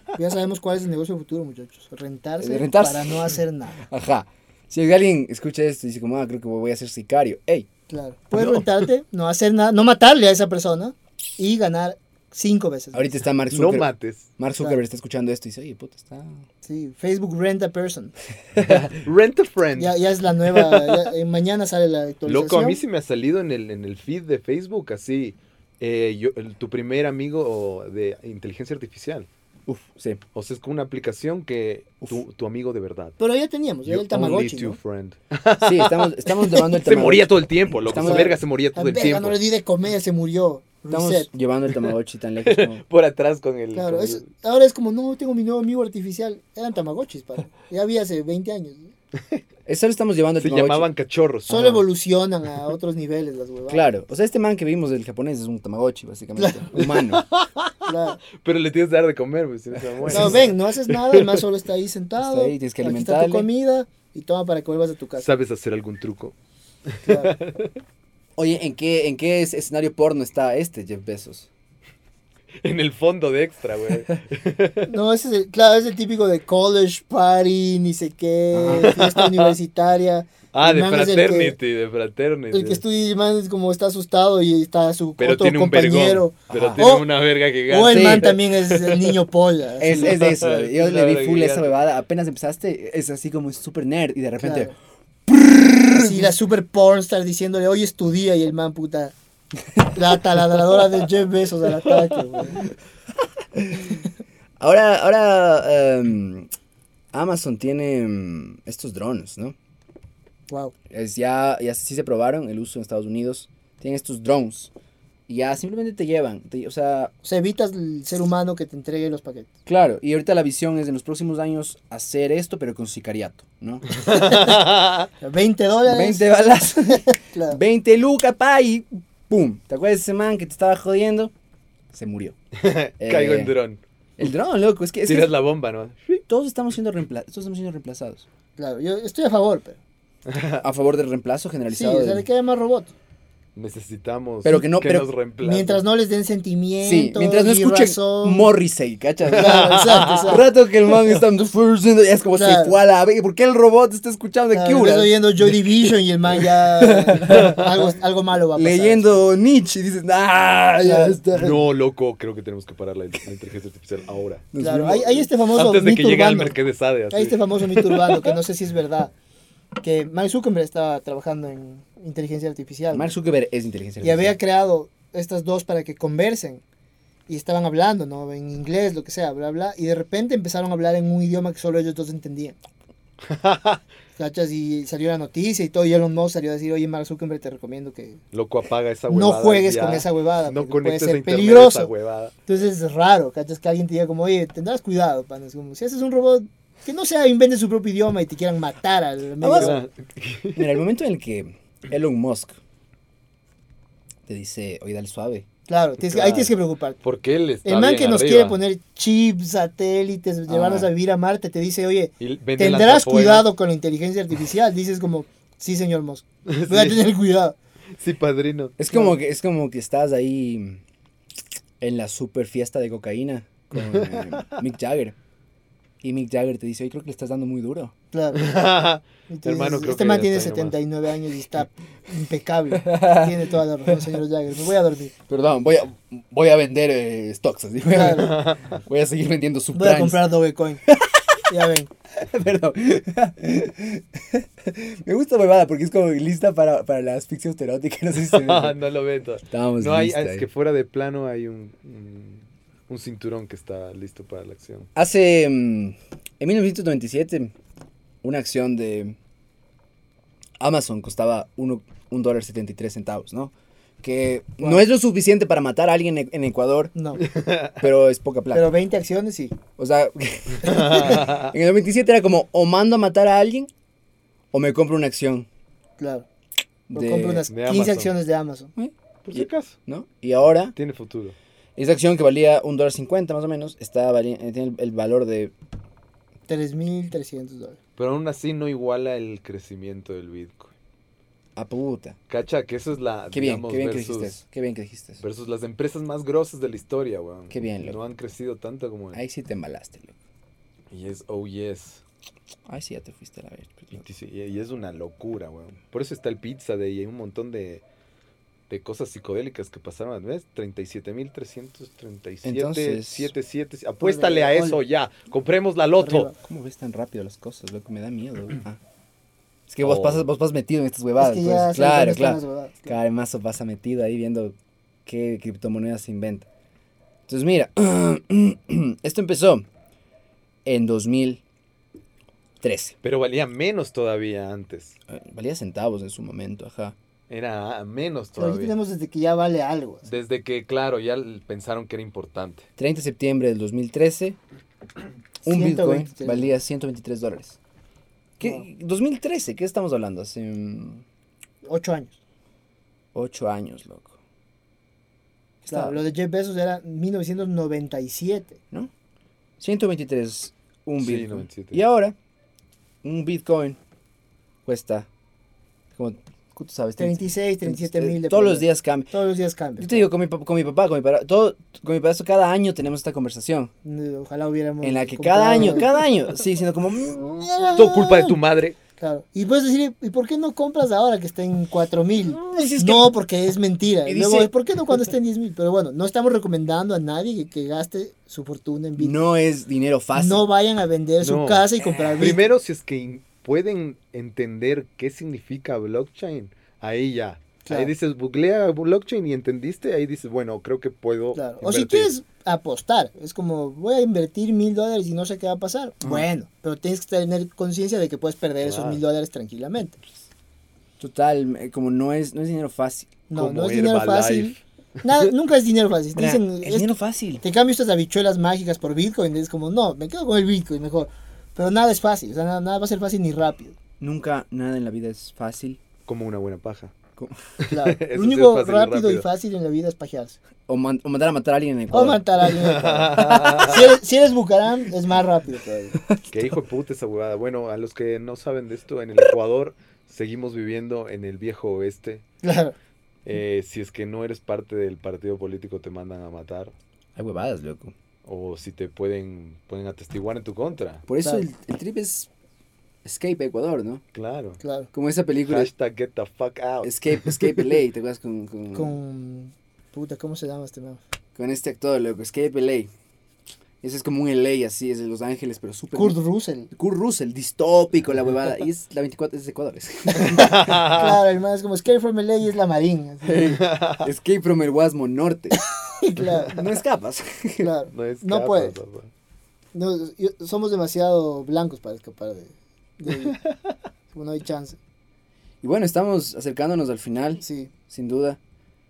Ya sabemos cuál es el negocio futuro, muchachos. Rentarse, Eh, rentarse. para no hacer nada. Ajá. Si alguien escucha esto y dice, como, ah, creo que voy a ser sicario. Ey, Claro. Puedes No. rentarte, no hacer nada, no matarle a esa persona y ganar cinco veces. más. ahorita está Mark No Zuckerberg. mates. Mark Zuckerberg está escuchando esto y dice, oye, puta, está... Sí, Facebook Rent a Person. Rent a friend. Ya, ya es la nueva. ya- eh, mañana sale la actualización. Loco, a mí sí me ha salido en el, en el feed de Facebook así. eh, yo- el- tu primer amigo de inteligencia artificial. Uf, sí. O sea, es como una aplicación que tu, tu amigo de verdad. Pero ya teníamos, ya Your era Pues el Tamagotchi. only true ¿no? friend. Sí, estamos, estamos llevando el Se Tamagotchi. moría todo el tiempo, loco. Estamos- Esa verga se moría La todo el Ah, verga, tiempo. no le di de comer, se murió. Estamos Reset. llevando el Tamagotchi tan lejos como... Por atrás con el. Claro, con es- el- ahora es como, no, tengo mi nuevo amigo artificial. Eran Tamagotchis, para. Ya había hace 20 años. ¿no? Eso lo Eh, estamos llevando el Se Tamagotchi. llamaban cachorros. Solo Ajá. evolucionan a otros niveles las huevadas. Claro. O sea, este man que vimos del japonés es un Tamagotchi, básicamente. Humano. Claro. Pero le tienes que dar de comer, pues, si no se muere. No, ven, no haces nada, el man solo está ahí sentado. Está ahí, tienes que Aquí está tu alimentarle. comida y toma para que vuelvas a tu casa. ¿Sabes hacer algún truco? Claro. Oye, ¿en qué, ¿en qué es- escenario porno está este Jeff Bezos? En el fondo de extra, güey. No, ese es el, claro, es el típico de college party, ni sé qué, fiesta universitaria. Ah, El de man es el que- fraternity, de fraternity. El que estudia y el man es como está asustado y está su pero otro tiene un compañero. Oh, vergón. Pero Ajá. tiene O- una verga que gana. O el Sí. man también es el niño polla. Es, es de eso. Yo le vi full Claro, esa bebada. Apenas empezaste, es así como super nerd y de repente... Claro. Así la super pornstar diciéndole, hoy estudia y el man puta. La taladradora de Jeff Bezos al ataque, güey. Ahora, ahora em, Amazon tiene em, estos drones, ¿no? Wow. Es ya, ya sí se probaron el uso en Estados Unidos. Tienen estos drones. Y ya simplemente te llevan. te- o sea, O sea, evitas el ser humano que te entregue los paquetes. claro. Y ahorita la visión es en los próximos años hacer esto, pero con sicariato, ¿no? O sea, 20 dólares. 20 balas, claro. 20 lucas, pa, y ¡pum! ¿Te acuerdas de ese man que te estaba jodiendo? Se murió. Caigo Eh, en dron. El drone, loco. Es que, es que Tiras la bomba, ¿no? todos, estamos siendo reempla- todos estamos siendo reemplazados. Claro, yo estoy a favor, pero. A favor del reemplazo Sí, generalizado. o sea, del- de que haya más robots. Necesitamos Pero que no- pero- nos reemplacen. Mientras no les den Sí, sentimientos. mientras no ni escuchen razón. Morrissey, ¿cachas? Claro, exacto, exacto. rato que el man está ya es como Claro. se fue a la ve- ¿Por qué el robot está escuchando de Claro, Cure? estás oyendo Joy Division y el man ya. algo, algo malo va a pasar. Leyendo Nietzsche y dices, ¡ah! Ya Claro. está. No, loco, creo que tenemos que parar la, la inteligencia artificial ahora. Nos Claro, vimos. hay, hay este famoso Antes de que mito llegue al urbano. mercado de Sade. así. Hay este famoso mito urbano que no sé si es verdad. Que Mark Zuckerberg estaba trabajando en inteligencia artificial. Mark Zuckerberg es inteligencia y había artificial. creado estas dos para que conversen. Y estaban hablando, ¿no? En inglés, lo que sea, bla, bla. Y de repente empezaron a hablar en un idioma que solo ellos dos entendían. ¿Cachas? Y salió la noticia y todo. Y Elon Musk salió a decir, oye, Mark Zuckerberg, te recomiendo que Loco, apaga esa no huevada. juegues ya. con esa huevada. No porque puede conectes a ser internet esa peligroso. huevada. Entonces es raro, ¿cachas? Que alguien te diga como, oye, tendrás cuidado, pan. Es como, si haces un robot que no sea, invente su propio idioma y te quieran matar al medio. Mira, el momento en el que Elon Musk te dice, oye, dale suave. Claro, tienes que- ahí Claro. tienes que preocuparte. Porque él está El man bien que nos arriba. quiere poner chips, satélites, llevarnos Ah. a vivir a Marte, te dice, oye, Y vende tendrás lanzafuegos. cuidado con la inteligencia artificial. Dices como, sí, señor Musk, voy a tener cuidado. Sí, padrino. Es como que, es como que estás ahí en la super fiesta de cocaína con eh, Mick Jagger. Y Mick Jagger te dice, oye, creo que le estás dando muy duro. Claro. Pero Entonces, Hermano, creo este que man ya tiene está ahí nomás. 79 años y está impecable. tiene toda la razón, señor Jagger. Me voy a dormir. Perdón, voy a, voy a vender eh, stocks. así, voy, a, Claro, voy a seguir vendiendo voy a subprimes. comprar Dogecoin. Ya ven. Perdón. Me gusta huevada porque es como lista para, para la asfixia erótica. No sé si se ve. no lo veo. Estábamos No hay, lista es ahí. que fuera de plano hay un, un, un cinturón que está listo para la acción. Hace. mm, En 1997, una acción de Amazon costaba 1 dólar 73 centavos, ¿no? Que no es lo suficiente para matar a alguien en en Ecuador, No. pero es poca plata. Pero 20 acciones sí. O sea, en el 97 era como: o mando a matar a alguien, o me compro una acción. Claro. O De, compro unas de 15 Amazon. acciones de Amazon. Por si acaso, ¿no? Y ahora, tiene futuro. esa acción que valía 1 dólar 50 más o menos, está vali- eh, tiene el, el valor de. 3.300 dólares. Pero aún así no iguala el crecimiento del Bitcoin. ¡A ah, puta! Cacha, que eso es la. Qué bien, digamos, qué bien que versus, dijiste eso. Qué bien que dijiste eso. versus las empresas más grosas de la historia, weón. Qué bien, loco. No han crecido tanto como. Ahí sí te embalaste, loco. Y es, oh yes. Ay, sí, ya te fuiste a la verga. Y, te- y- y es una locura, weón. Por eso está el Pizza Day y hay un montón de, de cosas psicodélicas que pasaron. ¿Ves? 37.337. Entonces- 77. Apuéstale a Ponle- eso ya. Compremos la loto. Arriba. ¿Cómo ves tan rápido las cosas, loco? Me da miedo. Ah. Es que vos, Oh. pasas, vos vas metido en estas huevadas. pues, es que ya entonces, sé dónde claro, están claro. las huevadas. Cada vez más vas a metido ahí viendo qué criptomonedas se inventa. Entonces, mira, esto empezó en 2013. Pero valía menos todavía antes. Eh, Valía centavos en su momento, ajá. Era menos Pero ahorita todavía. tenemos desde que ya vale algo. así. Desde que, claro, ya l- pensaron que era importante. 30 de septiembre del 2013, un Bitcoin 123. valía 123 dólares. ¿Qué, 2013, ¿qué estamos hablando? Hace mm, Ocho años. ocho años, loco. ¿Qué Claro, estaba- lo de Jeff Bezos era 1997. ¿no? 123 un Sí, Bitcoin. 97. Y ahora, un Bitcoin cuesta, como tú sabes, 36, 37 mil. Este, Todos los días cambia. Todos los días cambia. Yo te digo, con mi, pa- con mi papá, con mi papá, todo, con mi papá, cada año tenemos esta conversación. Mm, Ojalá hubiéramos. En la que comprado- cada Ah. año, cada año, sí, sino como... mm, Todo culpa de tu madre. Claro. Y puedes decir, ¿y por qué no compras ahora que está en 4 mil? y si es que- No, porque es mentira. Y Y luego, dice- ¿por qué no cuando esté en 10 mil? Pero bueno, no estamos recomendando a nadie que, que gaste su fortuna en Bitcoin. no es dinero No, fácil. vayan a vender su No. casa y comprar Bitcoin. Primero, si es que in- pueden entender qué significa blockchain, ahí ya. Claro. Ahí dices, googlea blockchain y entendiste, ahí dices, bueno, creo que puedo. Claro. O si invertir". quieres apostar, es como voy a invertir mil dólares y no sé qué va a pasar. Bueno, pero tienes que tener conciencia de que puedes perder esos Claro. mil dólares tranquilamente. Total, eh, como no es, no es dinero fácil. No, Como no es dinero fácil. Herbalife. Nada, nunca es dinero fácil. Mira, Dicen, es es- dinero fácil. te cambio estas habichuelas mágicas por Bitcoin. Es como, no, me quedo con el Bitcoin mejor. Pero nada es fácil, o sea, nada, nada va a ser fácil ni rápido. Nunca nada en la vida es fácil. Como una buena paja. Claro. Eso sí Lo único es fácil y rápido, y rápido. fácil en la vida es pajearse. O, man- o mandar a matar a alguien en O Ecuador. matar a alguien. si, eres, si eres Bucaram, es más rápido todavía. Que hijo de puta esa huevada. Bueno, a los que no saben de esto, en el Ecuador seguimos viviendo en el viejo oeste. Claro. Eh, si es que no eres parte del partido político, te mandan a matar. Hay huevadas, loco. O si te pueden, pueden atestiguar en tu contra. Por eso Claro. el, el trip es Escape Ecuador, ¿no? Claro. Claro. Como esa película Hashtag get the fuck out. Escape, Escape LA, ¿te acuerdas con, Mm. con, con... Con. Puta, ¿cómo se llama este man? este actor, loco? Escape LA. Ese es como un LA así, es de Los Ángeles, pero súper... Kurt Russell. Kurt Russell, distópico, la huevada. Y es la 24, es de Ecuador. es. Claro, el man es como Scary from LA y es la marina. así. Escape from el Guasmo Norte. claro, No escapas. claro. No, es No capa, puedes. papá. No, yo- somos demasiado blancos para escapar de. de- como no hay chance. Y bueno, estamos acercándonos al final, Sí. sin duda.